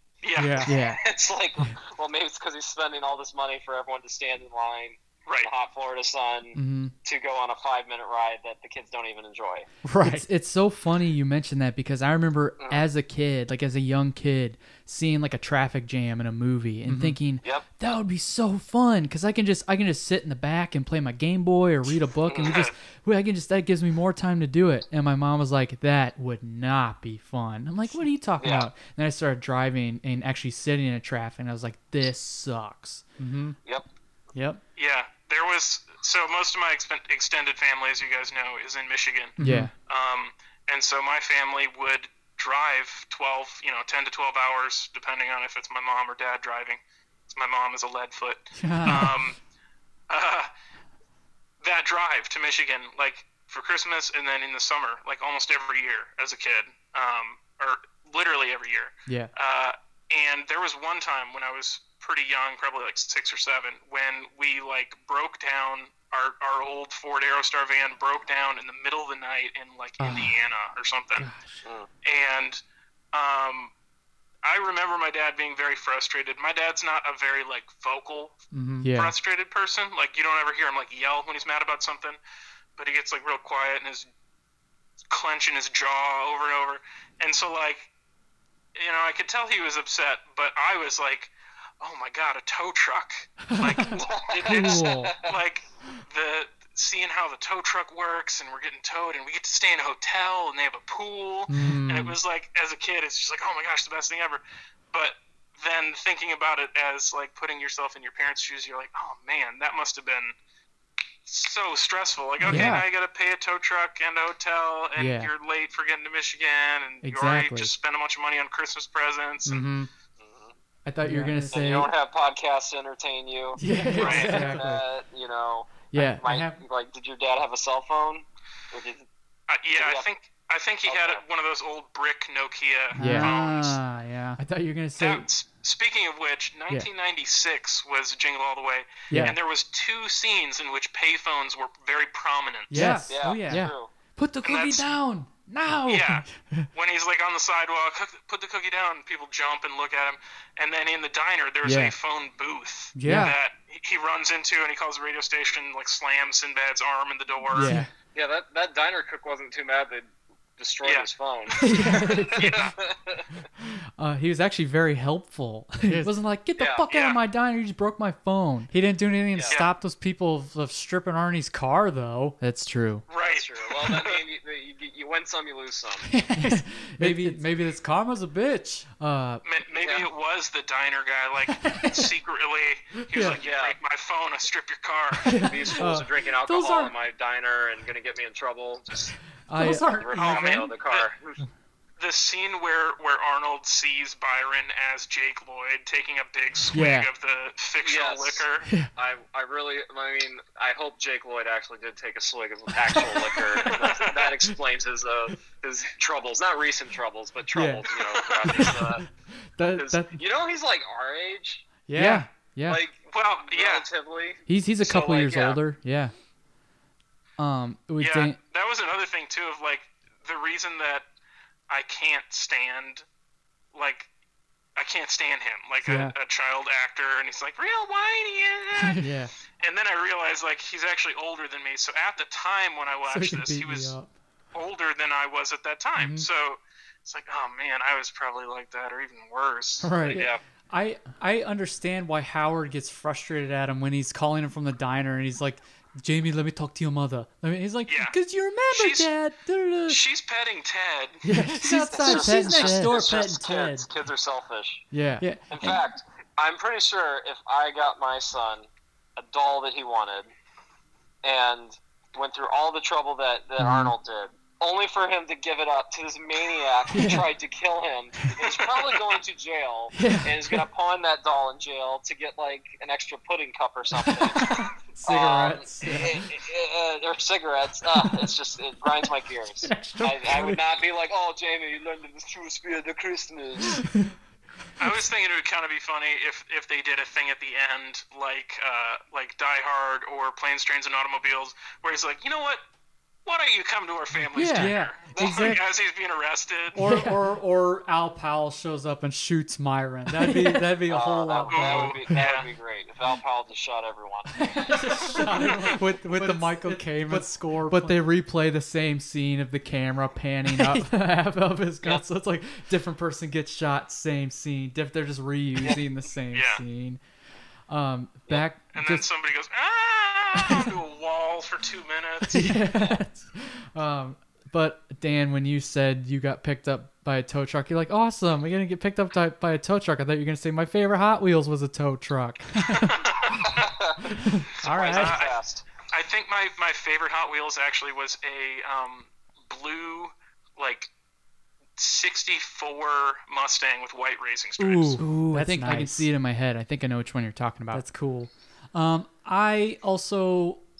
yeah, yeah, It's like well maybe it's because he's spending all this money for everyone to stand in line in right. the hot Florida sun Mm-hmm. to go on a five minute ride that the kids don't even enjoy. It's, it's so funny you mentioned that because I remember Mm. as a kid, like as a young kid, seeing like a traffic jam in a movie and thinking Yep. that would be so fun because I can just I can just sit in the back and play my Game Boy or read a book and we just we- I can just that gives me more time to do it. And my mom was like, "That would not be fun." I'm like, "What are you talking about?" And then I started driving and actually sitting in a traffic and I was like, "This sucks." Yep. Yep. Yeah, there was. So most of my expen- extended family, as you guys know, is in Michigan. Mm-hmm. Yeah. Um, and so my family would drive 12, you know, 10 to 12 hours, depending on if it's my mom or dad driving. 'cause My mom is a lead foot. um, uh, that drive to Michigan, like for Christmas and then in the summer, like almost every year as a kid, um, or literally every year. Yeah. Uh, and there was one time when I was pretty young, probably like six or seven, when we like broke down our, our old Ford Aerostar van broke down in the middle of the night in like Indiana or something. And um, I remember my dad being very frustrated. My dad's not a very like vocal Yeah. frustrated person. Like you don't ever hear him like yell when he's mad about something, but he gets like real quiet and is clenching his jaw over and over. And so like, you know, I could tell he was upset, but I was like, oh my god, a tow truck. Like, it- it's, Cool. like the seeing how the tow truck works and we're getting towed and we get to stay in a hotel and they have a pool and it Hmm. was like as a kid it's just like oh my gosh the best thing ever but then thinking about it as like putting yourself in your parents shoes you're like oh man that must have been so stressful like okay Yeah. now you gotta pay a tow truck and a hotel and Yeah. you're late for getting to michigan and you already Exactly. just spent a bunch of money on christmas presents and hmm I thought you were gonna say You don't have podcasts to entertain you. yeah, Right. exactly. Uh, you know, Yeah, my, I have. like, did your dad have a cell phone? Or did, Uh, yeah, I Yeah. think I think he had Okay. one of those old brick Nokia Yeah. phones. Ah, yeah. I thought you were gonna say That, s- speaking of which, 1996 was Jingle All the Way, Yeah. and there was two scenes in which payphones were very prominent. yes. yeah, Oh, yeah. Yeah. true. Put the cookie that's- down now. Yeah. when he's like on the sidewalk, "Hook- put the cookie down. People jump and look at him, and then in the diner there's Yeah. a phone booth Yeah. that he- he runs into and he calls the radio station, like slams Sinbad's arm in the door. yeah. Yeah, that, that diner cook wasn't too mad they destroyed Yeah. his phone. Uh, he was actually very helpful. he wasn't like, get the Yeah, fuck out yeah. of my diner. You just broke my phone. He didn't do anything to stop those people of- of stripping Arnie's car, though. That's true. Right. That's true. Well, that mean, you, you, you win some, you lose some. Maybe maybe this karma's a bitch. Uh, Ma- Maybe it was the diner guy, like secretly. He was like, "You Yeah. break my phone, I strip your car." These fools Uh, are drinking alcohol those are- in my diner and gonna get me in trouble. Just I, Those aren't rip Oh, off man. the car. the scene where where Arnold sees Byron as Jake Lloyd taking a big swig Yeah. of the fictional Yes. liquor. I, I really, I mean, I hope Jake Lloyd actually did take a swig of actual liquor. That, that explains his uh, his troubles, not recent troubles, but troubles. You know, throughout his, uh, that, his- that, you know, he's like our age, yeah. Yeah. like Well, yeah, relatively. he's he's a so, couple like, years yeah. older. Yeah. Um, with yeah. Dan- That was another thing too of like the reason that I can't stand like I can't stand him like Yeah. a, a child actor, and he's like real whiny. eh, eh." yeah. and then I realized like he's actually older than me. So at the time when I So he watched can this, beat he me was up. older than I was at that time. So it's like, oh man, I was probably like that or even worse. Right. Yeah. I I understand why Howard gets frustrated at him when he's calling him from the diner and he's like, Jamie, let me talk to your mother. I mean, he's like, Yeah. because you remember, She's- Dad. Da-da-da. She's petting Ted. She's outside. just- She's it's next just- door It's petting just Ted. kids. Kids are selfish. Yeah. Yeah. In fact, I'm pretty sure if I got my son a doll that he wanted and went through all the trouble that, that Arnold did, only for him to give it up to this maniac who tried to kill him, he's probably going to jail and is going to pawn that doll in jail to get like an extra pudding cup or something. Cigarettes. Um, eh, eh, eh, or cigarettes. Ah, it's just, it grinds my gears. I, I would not be like, oh, Jamie, you learned the true spirit of Christmas. I was thinking it would kind of be funny if if they did a thing at the end like uh, like Die Hard or Planes, Trains, and Automobiles, where he's like, you know what? Why don't you come to our family's Yeah. dinner? Yeah, exactly. As he's being arrested. Or, or or Al Powell shows up and shoots Myron. That'd be that'd be a Oh, whole lot that, that would better be that would be great if Al Powell just shot everyone. with with the it's- Michael it- Kamen but- score. But they replay the same scene of the camera panning up half of his gun. So it's like different person gets shot, same scene. Diff- they're just reusing the same Yeah. scene. Um, back and then just, somebody goes, ah, onto a wall for two minutes. um, but Dan, when you said you got picked up by a tow truck, you're like, awesome! We're gonna get picked up by, by a tow truck. I thought you were gonna say my favorite Hot Wheels was a tow truck. All right. Fast. I think my, my favorite Hot Wheels actually was a um, blue like '64 Mustang with white racing stripes. Ooh, I that's think I can nice. see it in my head. I think I know which one you're talking about. That's cool. Um, I also,